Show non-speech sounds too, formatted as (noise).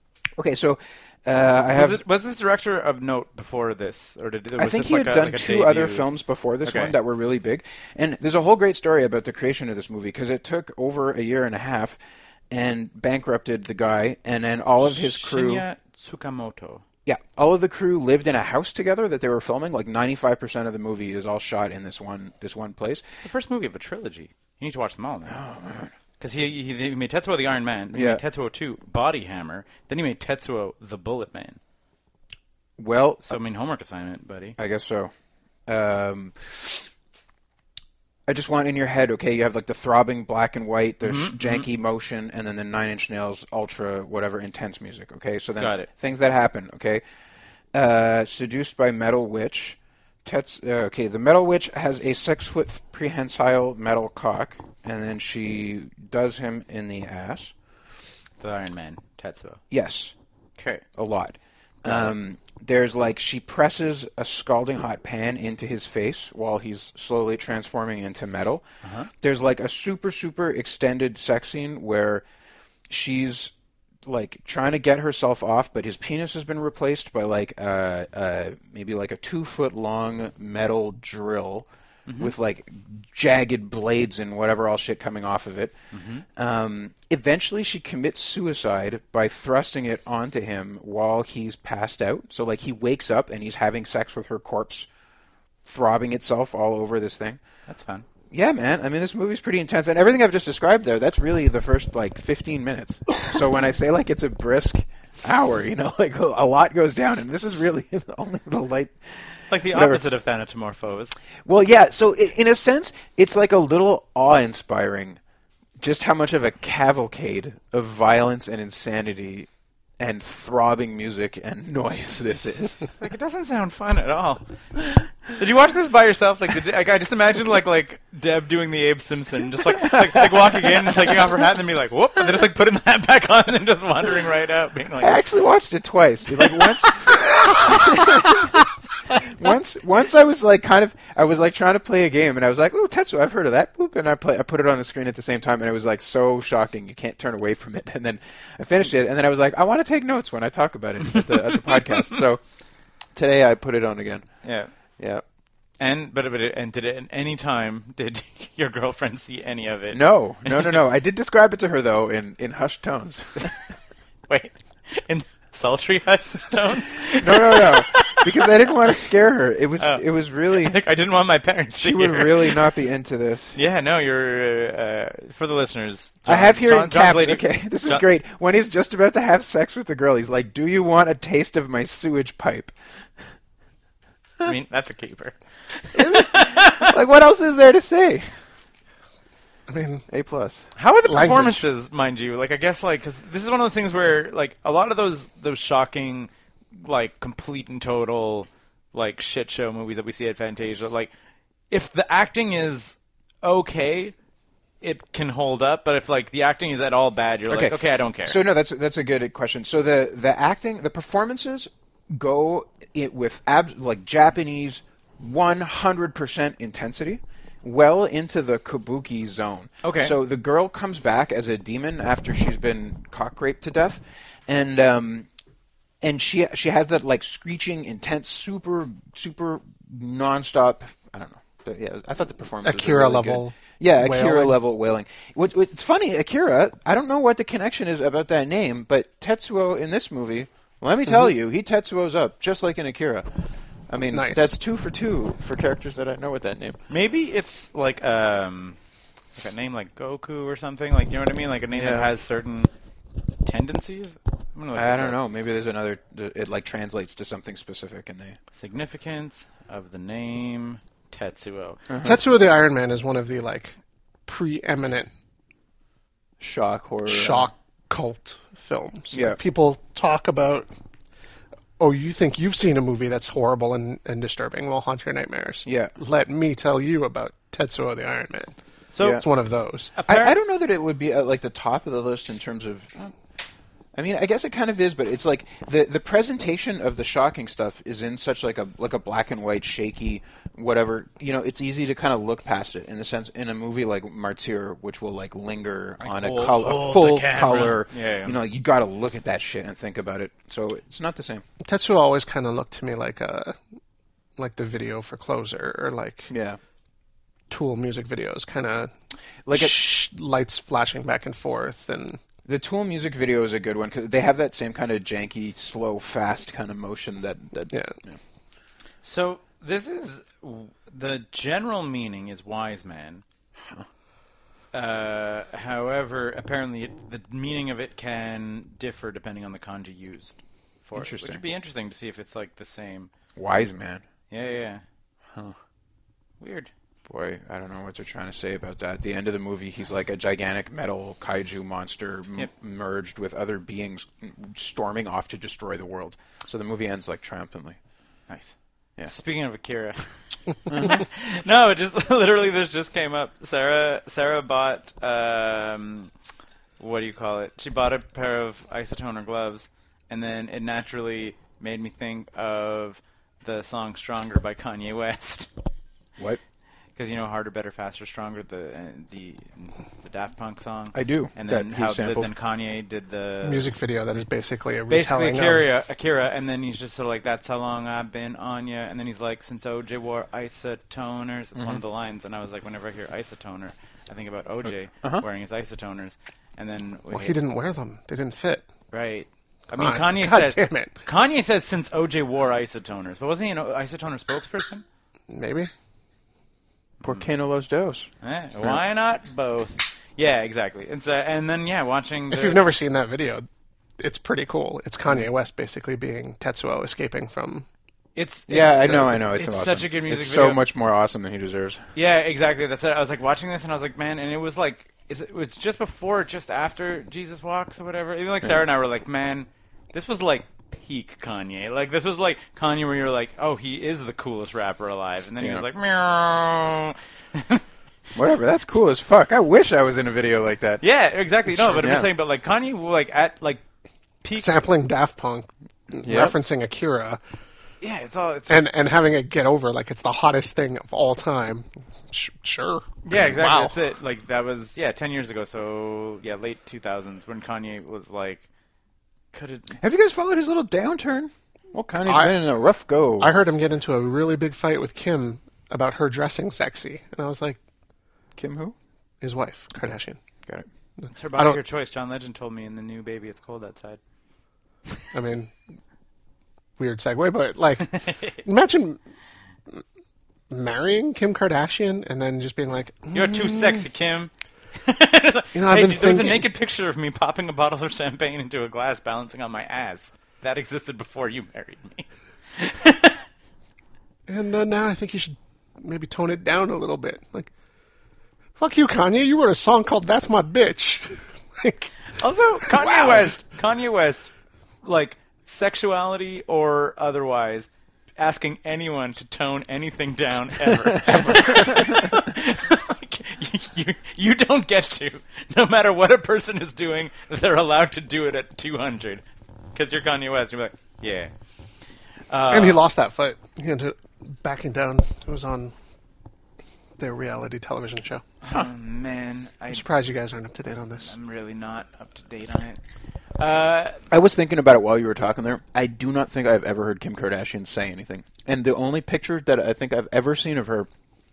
Okay. So uh, I have. Was, it, was this director of note before this, or did was I think this he like had a- done like a two other debut? films before this Okay. one that were really big, and there's a whole great story about the creation of this movie because it took over a year and a half, and bankrupted the guy, and then all of his crew, Shinya Tsukamoto. yeah, all of the crew lived in a house together that they were filming. Like 95% of the movie is all shot in this one this one place. It's the first movie of a trilogy. You need to watch them all now. Because he, he he made Tetsuo the Iron Man, then he Oh, Yeah. made Tetsuo Two Body Hammer, then he made Tetsuo the Bullet Man. Well, So I mean, homework assignment, buddy. I guess so. Um, I just want in your head, okay? You have like the throbbing black and white, the Mm-hmm, sh- janky motion, and then the Nine Inch Nails ultra whatever intense music, okay? So then Got it. things that happen, okay? Uh, seduced by Metal Witch. Tets, uh, okay, the Metal Witch has a six foot prehensile metal cock, and then she does him in the ass. The Iron Man, Tetsuo. Yes, Okay. a lot. Um, there's like she presses a scalding hot pan into his face while he's slowly transforming into metal. There's like a super super extended sex scene where she's like trying to get herself off, but his penis has been replaced by like uh, uh, maybe like a two foot long metal drill. Mm-hmm. With like jagged blades and whatever all shit coming off of it, um, eventually, she commits suicide by thrusting it onto him while he's passed out. So, like, he wakes up and he's having sex with her corpse, throbbing itself all over this thing. That's fun. Yeah, man. I mean, this movie's pretty intense, and everything I've just described there—that's really the first like 15 minutes. so when I say like it's a brisk hour, you know, (laughs) like a lot goes down, and this is really (laughs) only the light. Like the Whatever. opposite of Thanatomorphose. Well, yeah. So i in a sense, it's like a little awe-inspiring, just how much of a cavalcade of violence and insanity and throbbing music and (laughs) noise this is. Like it doesn't sound fun at (laughs) all. Did you watch this by yourself? Like, did, like I just imagine like like Deb doing the Abe Simpson, just like like, like walking in and taking off her hat and then be like, whoop, and then just like putting the hat back on and then just wandering right out, being I like, actually watched it twice. Like once. (laughs) once, once I was like kind of, I was like trying to play a game, and I was like, "Oh, Tetsuo, I've heard of that." Boop, and I play, I put it on the screen at the same time, and it was like so shocking, you can't turn away from it. And then I finished it, and then I was like, "I want to take notes when I talk about it at the, at the podcast." So today I put it on again. yeah. Yeah. And but but it, and did it at any time did (laughs) your girlfriend see any of it? No, no, no, no. I did describe it to her though in in hushed tones. (laughs) Wait, (laughs) in sultry hush tones. no, no, no, because I didn't want to scare her. It was, it was (laughs) really. like Oh. (laughs) I didn't want my parents. She to would hear. really not be into this. Yeah, no, you're uh, uh, for the listeners. I John- have here John- in John's caps. lady- okay, (laughs) this is John- great. When he's just about to have sex with the girl, he's like, "Do you want a taste of my (laughs) sewage pipe?" (laughs) I mean, that's a keeper. like, what else is there to say? I mean, A plus. How are the Language. performances, mind you? Like, I guess, like, because this is one of those things where, like, a lot of those those shocking, like, complete and total, like, shit show movies that we see at Fantasia, like, if the acting is okay, it can hold up. But if like the acting is at all bad, you're like, okay, I don't care. So no, that's that's a good question. So the the acting, the performances go it with ab- like Japanese 100% intensity, well into the kabuki zone. Okay. So the girl comes back as a demon after she's been cock raped to death, and um, and she she has that like screeching, intense, super super nonstop. I don't know. But, yeah, I thought the performance Akira level Yeah, Akira wailing. level wailing. What, what- it's funny, Akira. I don't know what the connection is about that name, but Tetsuo in this movie Let me tell you, he Tetsuo's up just like in Akira. I mean, Nice. that's two for two for characters that I know with that name. Maybe it's like um, like a name like Goku or something. Like you know what I mean? Like a name that Yeah. has certain tendencies. I'm gonna look I this don't up. know. Maybe there's another. It like translates to something specific, and they. Significance of the name Tetsuo. Uh, Tetsuo the Iron Man is one of the like preeminent shock horror shock cult films. Like, Yeah. people talk about. Oh, you think you've seen a movie that's horrible and, and disturbing? Will haunt your nightmares. Yeah. Let me tell you about Tetsuo the Iron Man. So Yeah. It's one of those. I, I appar- don't know that it would be at like the top of the list in terms of. I mean, I guess it kind of is, but it's like the the presentation of the shocking stuff is in such like a like a black and white, shaky, whatever. You know, it's easy to kind of look past it in the sense in a movie like Martyr, which will like linger on hold- a color, hold the full camera. color. Yeah, yeah. You know, you got to look at that shit and think about it. So it's not the same. Tetsuo always kind of looked to me like a like the video for Closer or like Yeah. Tool music videos, kind of Like like a- sh- lights flashing back and forth and The Tool music video is a good one because they have that same kind of janky, slow, fast kind of motion that, that yeah. so this is the general meaning is wise man. Uh, however, apparently it, the meaning of it can differ depending on the kanji used for it, Interesting. which would be interesting to see if it's like the same. wise man. Yeah, yeah. yeah. Weird. Boy, I don't know what they're trying to say about that. At the end of the movie, he's like a gigantic metal kaiju monster m- Yep. merged with other beings mm, storming off to destroy the world. So the movie ends like triumphantly. Nice. Yeah. Speaking of (laughs) Akira, (laughs) no, it just (laughs) literally this just came up. Sarah Sarah bought um, what do you call it? She bought a pair of isotoner gloves, and then it naturally made me think of the song "Stronger" by Kanye West. (laughs) What? Because you know, harder, better, faster, stronger, the uh, the the Daft Punk song. I do, And that then he how the, sampled. then Kanye did the Music video that is basically a basically retelling Akira, of Akira, and then he's just sort of like, "That's how long I've been on ya." And then he's like, "Since OJ wore isotoners," it's Mm-hmm. one of the lines. And I was like, whenever I hear isotoner, I think about OJ wearing his isotoners. And then Uh, we uh-huh. well, he didn't wear them; they didn't fit. right. I mean, on, Kanye God says. damn it. Kanye says since OJ wore isotoners, but wasn't he an o- isotoner spokesperson? Maybe Por que no los dos? Eh, why not both? Yeah, exactly. And so, and then yeah, watching. The, if you've never seen that video, it's pretty cool. It's Kanye West basically being Tetsuo escaping from. it's, Yeah, I it's- know, I know. It's, it's awesome. such a good music It's video. so much more awesome than he deserves. Yeah, exactly. That's it. I was like watching this, and I was like, man, and it was like, is it, it was just before, or just after Jesus walks or whatever. Even like Sarah and I were like, man, this was like peak Kanye. Like this was like Kanye, where you're like, oh, he is the coolest rapper alive, and then he was Yeah. like, (laughs) meow. Whatever. That's cool as fuck. I wish I was in a video like that. yeah, exactly. No, but I'm Yeah. just saying, but like Kanye, like at like peak. sampling Daft Punk, referencing Akira, Yeah, it's all it's. and and having it get over like it's the hottest thing of all time. Sh- sure. Yeah, exactly. Wow. That's it. Like that was yeah, ten years ago. So yeah, late two thousands when Kanye was like, could it Have you guys followed his little downturn? Well, Kanye's I- been in a rough go. I heard him get into a really big fight with Kim about her dressing sexy, and I was like, Kim who? his wife, Kardashian. Got it. It's I her body, don't- her choice. John Legend told me in the new Baby It's Cold Outside. I mean, weird segue, but like, imagine m- marrying Kim Kardashian and then just being like, You're too sexy, Kim. Mm. (laughs) you know, I've hey, been dude, there was a thinking- naked picture of me popping a bottle of champagne into a glass, balancing on my ass. That existed before you married me. and uh, now I think you should maybe tone it down a little bit. Like, fuck you, Kanye. You wrote a song called "That's My Bitch." (laughs) like, Also, (laughs) Kanye Wow. West. Kanye West, like sexuality or otherwise, asking anyone to tone anything down ever. (laughs) ever. (laughs) like, you, you, you don't get to. No matter what a person is doing, they're allowed to do it at 200. Because you're Kanye West. You're like, yeah. and he lost that fight. He ended up backing down. It was on their reality television show. Oh, man. I, Surprised you guys aren't up to date on this. I'm really not up to date on it. Uh, I was thinking about it while you were talking there. I do not think I've ever heard Kim Kardashian say anything. And the only picture that I think I've ever seen of her